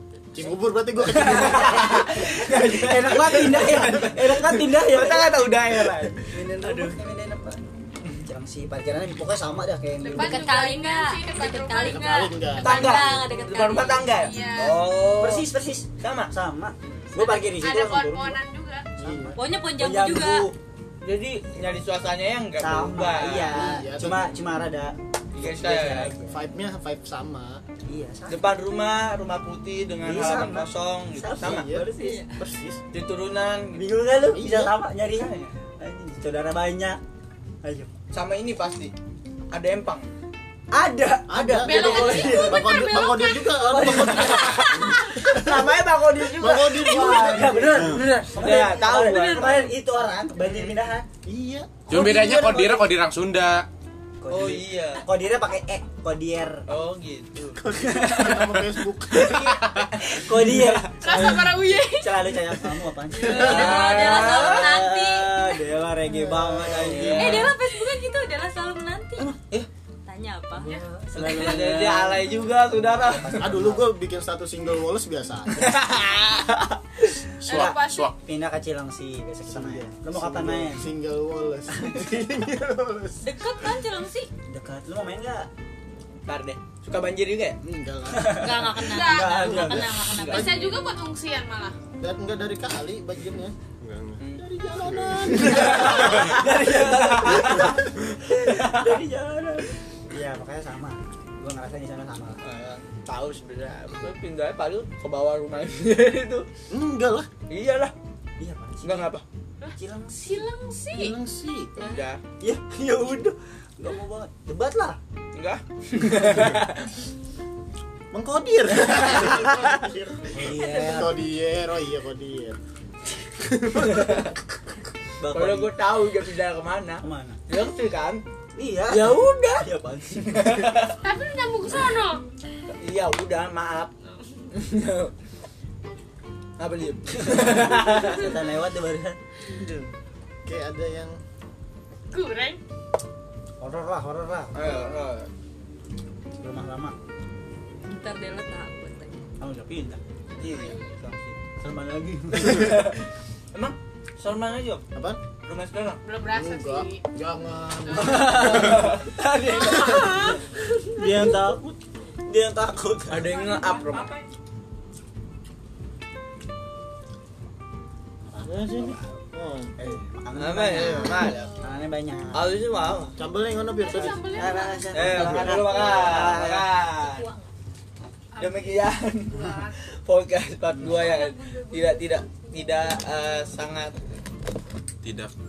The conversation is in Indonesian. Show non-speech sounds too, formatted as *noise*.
Cibubur berarti gue ke Cibubur. enak banget pindah ya enak banget pindah ya Kita kan Iya, nggak tahu daerah. Aduh. Jarang sih parkirannya pokoknya sama dah kayak yang di Depan rumah. Deket juga kali ini nggak? sih, depan Deket rumah. kali Depan kali nggak? nggak. Tangga. nggak deket Depan rumah kali. tangga ya. Iya. Oh. Persis persis sama. sama. Gue parkir di situ Ada langsung turun. pohon-pohonan juga. Iya. Pokoknya pohon Pohon jambu juga. Jadi nyari suasananya yang nggak Sama. berubah. Iya. Iya, Cuma cuma rada. Iya, biasa saya. aja. Vibe-nya vibe sama. Iya. sama. Depan rumah, rumah putih dengan Iya, halaman sama. kosong gitu. Sama. Iya. Persis. Persis. Di turunan gitu. Bingung gak lu? Bisa Iya. sama nyari. Anjing, Saudara banyak. Ayo. sama ini pasti. Ada empang. Ada. Ada. Belok Bang aja, Odir. Bang Odir- Bang Odir juga. Bang Odir juga. Namanya Bang Odin Bang Odir juga. Wah, ya bener, Hmm. bener. Udah, Iya, tahu Kemarin- gua. Iya, Kemarin itu orang banjir pindahan. Iya. Oh, Cuma bedanya kodira iya. kodirang Sunda. Oh iya. Kodirnya pakai E, Kodier. Oh gitu. Nama Facebook. Kodier. Rasa para uye. Selalu caya kamu apaan sih? Dewa- Dewa selalu menanti. Ah, Dewa reggae banget anjing. Eh, Dewa Facebooknya gitu, Dewa selalu menanti. Eh. Tanya apa? Selalu Jadi dia alay juga, saudara. Ah dulu gue bikin status single Wallace biasa. Suak, Apa sih? suak. pindah ke Cilengsi besok kita main lu mau kapan Single- main Single *laughs* Wallace. Single Wallace. Deket kan Cilengsi? dekat lu mau main nggak Ntar deh. Suka banjir juga ya? Enggak lah. Enggak, enggak kena. Enggak, Nggak, nggak, enggak kena, enggak kena. Bisa juga buat ungsian malah. Dan enggak dari kali bagiannya. Enggak, enggak. Dari jalanan. dari jalan iya pokoknya sama gua ngerasa di sana sama lah Eh, tahu sebenarnya Gua pindahnya paling ke bawah rumah *laughs* itu Enggak lah. iyalah iya pak enggak enggak apa Cilengsi Cilengsi. Bilang sih. enggak ya ya udah nggak mau banget debat lah enggak *laughs* Mengkodir. iya Kodir. Oh iya kodir. kalau gitu. gue tahu dia pindah kemana kemana dia kecil kan iya ya udah iya apaan sih Tapi lu nyambung ke sono. iya udah maaf *laughs* apa dia kita lewat tuh barusan Kayak ada yang Goreng. horor lah horor lah Ayo, ayo. rumah lama Ntar Dewa takut. kamu udah pindah *laughs* Iya, Cilengsi. sama lagi emang Salman aja apa? rumah sekarang Belum berasa Enggak. sih. Jangan. dia yang takut dia yang takut *laughs* ada yang *laughs* nge-up rumah Iya Apa sih? Oh. eh makanan apa ya banyak rumah ada makanannya banyak Aku sih mau Sambelnya yang mana biar Itu tadi? sambelnya Eh, mana? eh makan dulu makan makan demikian Buat. *laughs* podcast ya, kan? part 2 yang tidak tidak tidak eh, sangat Tidak